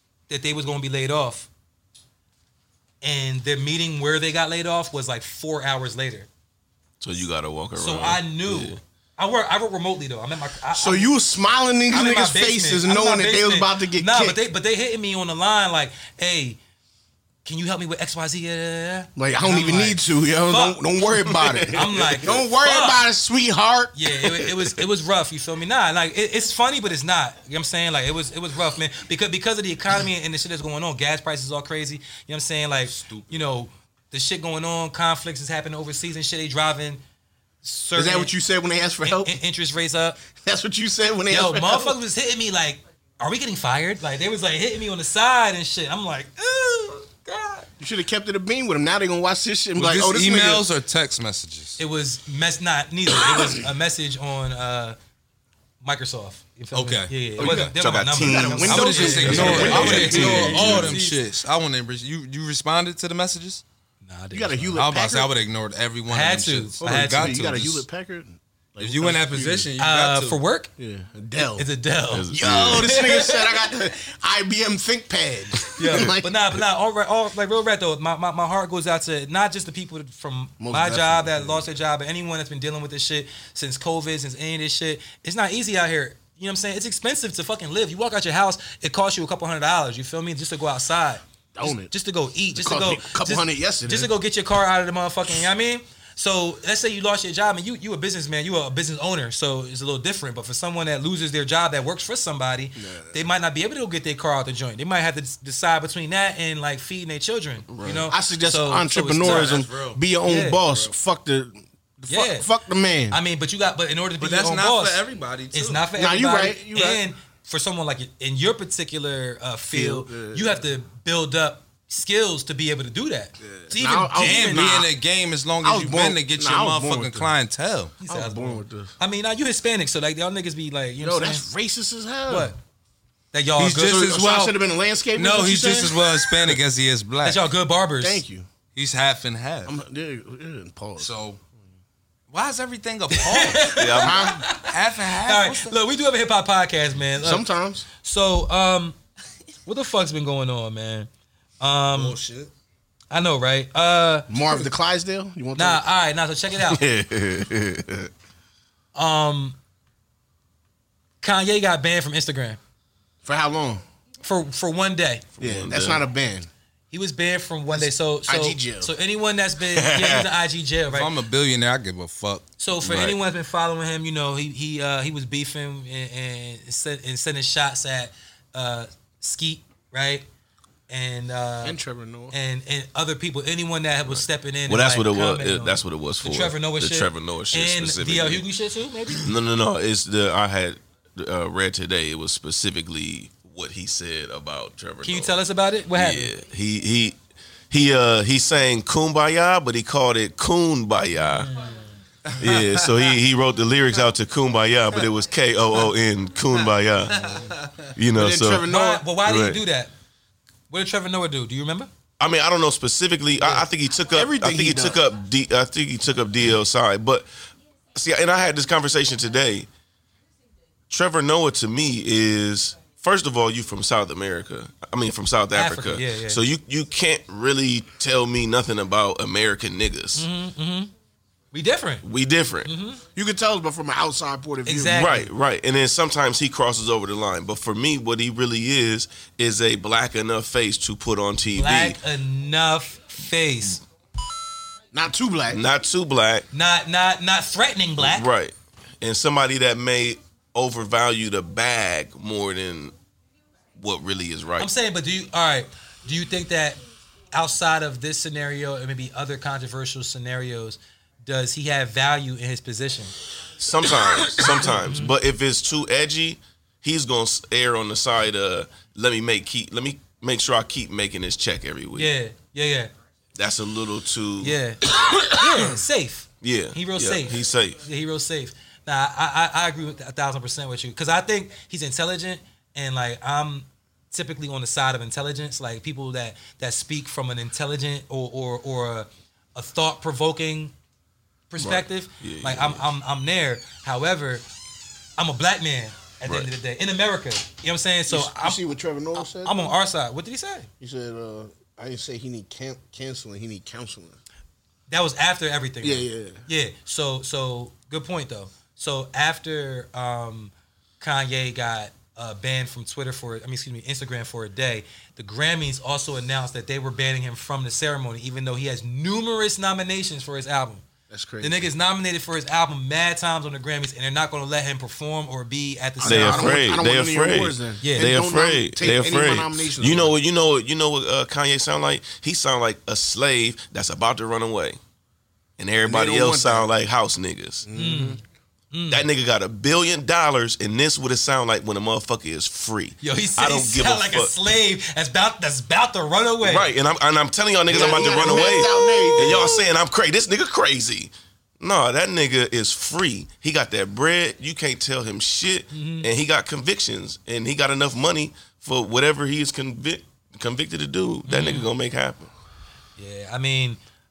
that they was gonna be laid off, and their meeting where they got laid off was like four hours later. So you gotta walk around. So I knew. Yeah. I work. I work remotely though. I'm at my. I, So you was smiling in these I'm in my niggas' basement. faces, I'm in my knowing that they was basement. about to get nah, kicked. but they but they hitting me on the line like, hey, can you help me with X Y Z? Yeah, yeah, yeah. like I don't I'm even like, need to, yo. fuck. Don't don't worry about it. I'm like, don't worry fuck. about it, sweetheart. Yeah, it, wa- it was it was rough. You feel me? Nah, like it, it's funny, but it's not. You know what I'm saying? Like it was it was rough, man. Because because of the economy and the shit that's going on, gas prices all crazy. You know what I'm saying? Like you know the shit going on, conflicts is happening overseas and shit. They driving. Certain Is that what you said when they asked for in- help? in- interest rates up. That's what you said when they Yo, asked for help. motherfuckers was hitting me like, are we getting fired? Like they was like hitting me on the side and shit. I'm like, ooh, God. You should have kept it a beam with them. Now they gonna watch this shit and be Was like, this oh, this emails emails. or text messages? It was mess not neither. It was a message on uh Microsoft. You feel me? Okay. Yeah, yeah. It Oh, you wasn't, they got- were my you got number. a You know what I'm I saying? would Windows have just is- ignored. I would have Yeah. ignored all them Yeah. shits. I wouldn't. have- You you responded to the messages. Nah, I You got a didn't. Hewlett I was about to Packard. say I would have ignored every one Had of to. them shits. I had got to. you got a Hewlett Just- Packard. If you in that position, you Uh, got to. for work, Yeah, Dell. it's a Dell. It's- Yo, this nigga said I got the IBM ThinkPad. Yeah, Like- but nah, but nah, all right, all like real rap though. My, my, my heart goes out to not just the people from Most my job that definitely. lost their job, but anyone that's been dealing with this shit since COVID, since any of this shit. It's not easy out here. You know what I'm saying? It's expensive to fucking live. You walk out your house, it costs you a couple hundred dollars. You feel me? Just to go outside, Own just, it. just to go eat, just to cost go me a couple just- hundred yesterday. just to go get your car out of the motherfucking. You know what I mean? So let's say you lost your job and you you a businessman, you a business owner, so it's a little different. But for someone that loses their job that works for somebody, they might not be able to go get their car out the joint. They might have to s- decide between that and like feeding their children. You know, I suggest So- so it's tough. entrepreneurism. That's real. be your own Yeah. boss. Fuck the. the Yeah. Fuck, fuck the man. I mean, but you got but in order to be But your that's own not boss, for everybody. Too. It's not for Nah, everybody. you right, you right. and for someone like in your particular uh, field, Field, yeah. you have to build up skills to be able to do that. To even Nah, I- I was damn And it. Nah. be in a game as long I as was you've born- been to get nah, your I was born with motherfucking this. clientele. He said, I was born with this. I mean, now you Hispanic, so like y'all niggas be like, you know, Yo, what I'm that's saying? racist as hell. what that y'all He's good. just So, as so I well- should have been a landscaper. No, what you he's just saying? as well Hispanic as he is black. that y'all good barbers. Thank you. He's half and half. I'm yeah, yeah, pause. So why is everything a pause? Yeah, I'm- Huh? half and half. All right, What's the- look, we do have a hip hop podcast, man. Look, Sometimes so, um, what the fuck's been going on, man? Bullshit. I know, right? Uh, Marv the Clydesdale. You want nah, all that? right, nah. So check it out. um, Kanye got banned from Instagram For how long? for for one day. Yeah, one that's day. not a ban. He He was banned from one day. So so IG jail. so anyone that's been yeah, he's in IG jail, right? If I'm a billionaire, I give a fuck. So for Right. anyone that's been following him, you know he he uh, he was beefing and and, sen- and sending shots at uh, Skeet, right? And uh, And Trevor Noah. and and other people, anyone that was stepping in. Well, and, that's like, what it was. commenting it- on that's what it was for. the Trevor Noah the shit. Trevor Noah shit and specifically. DL Hughley shit too, maybe. No, no, no. It's the I had uh, read today. It was specifically what he said about Trevor. Can you Noah. tell us about it? What happened? Yeah, he he he uh he sang Kumbaya, but he called it Kumbaya. Yeah, so he he wrote the lyrics out to Kumbaya, but it was K O O N Kumbaya. You know, But then so Trevor Noah- Why, well, why did Right. he do that? What did Trevor Noah do? Do you remember? I mean, I don't know specifically. I, I think he took up. Everything I think he, he took done. up. D, I think he took up DL side. But see, and I had this conversation today. Trevor Noah to me is first of all you from South America. I mean from South Africa, Africa. yeah, yeah. So you you can't really tell me nothing about American niggas. We different. We different. You can tell us, but from an outside point of view. Exactly. Right, right. And then sometimes he crosses over the line. But for me, what he really is is a black enough face to put on TV. Black enough face, Not too black. Not too black. not not not threatening black. Right. And somebody that may overvalue the bag more than what really is right. I'm saying, but do you all right? Do you think that outside of this scenario and maybe other controversial scenarios, does he have value in his position? sometimes, sometimes. But if it's too edgy, he's going to err on the side of let me make keep let me make sure I keep making this check every week. Yeah, yeah, yeah, That's a little too yeah. yeah safe. Yeah. He real yeah, safe. He's safe. Yeah, he real safe. Nah, I, I I agree with a thousand percent with you because I think he's intelligent and like I'm typically on the side of intelligence, like people that that speak from an intelligent or or or a, a thought provoking perspective. Right. Yeah, like yeah, I'm, I'm I'm there. However, I'm a black man at the end Right. of the day in America. You know what I'm saying? So You I'm, see what Trevor Noah said? I'm on our side. What did he say? he said, uh, I didn't say he need can- canceling, he need counseling. That was after everything. Yeah, though. yeah, yeah. Yeah. So so good point though. So after um, Kanye got uh, banned from Twitter for I mean excuse me Instagram for a day, the Grammys also announced that they were banning him from the ceremony, even though he has numerous nominations for his album. That's The crazy. nigga's nominated for his album mad times on the Grammys, and they're not going to let him perform or be at the They ceremony. I don't want- afraid. I don't They want any afraid. awards then. Yeah. And They don't nom- afraid. take They any of my afraid. nominations You away. know what? You know what? You know what? Uh, Kanye sound like? He sound like a slave that's about to run away, and everybody don't else want Mm-hmm. sound like house niggas. Mm-hmm. That nigga got a billion dollars, and this would it sound like when a motherfucker is free. Yo, he said he sound like a slave that's about that's about to run away. Right, and I'm and I'm telling y'all niggas I'm about to Yeah, run yeah, away, yeah, yeah. and y'all saying I'm crazy. This nigga crazy. No, that nigga is free. He got that bread. You can't tell him shit, Mm-hmm. and he got convictions, and he got enough money for whatever he is convic- convicted to do. That Mm-hmm. nigga gonna make happen. Yeah. I mean,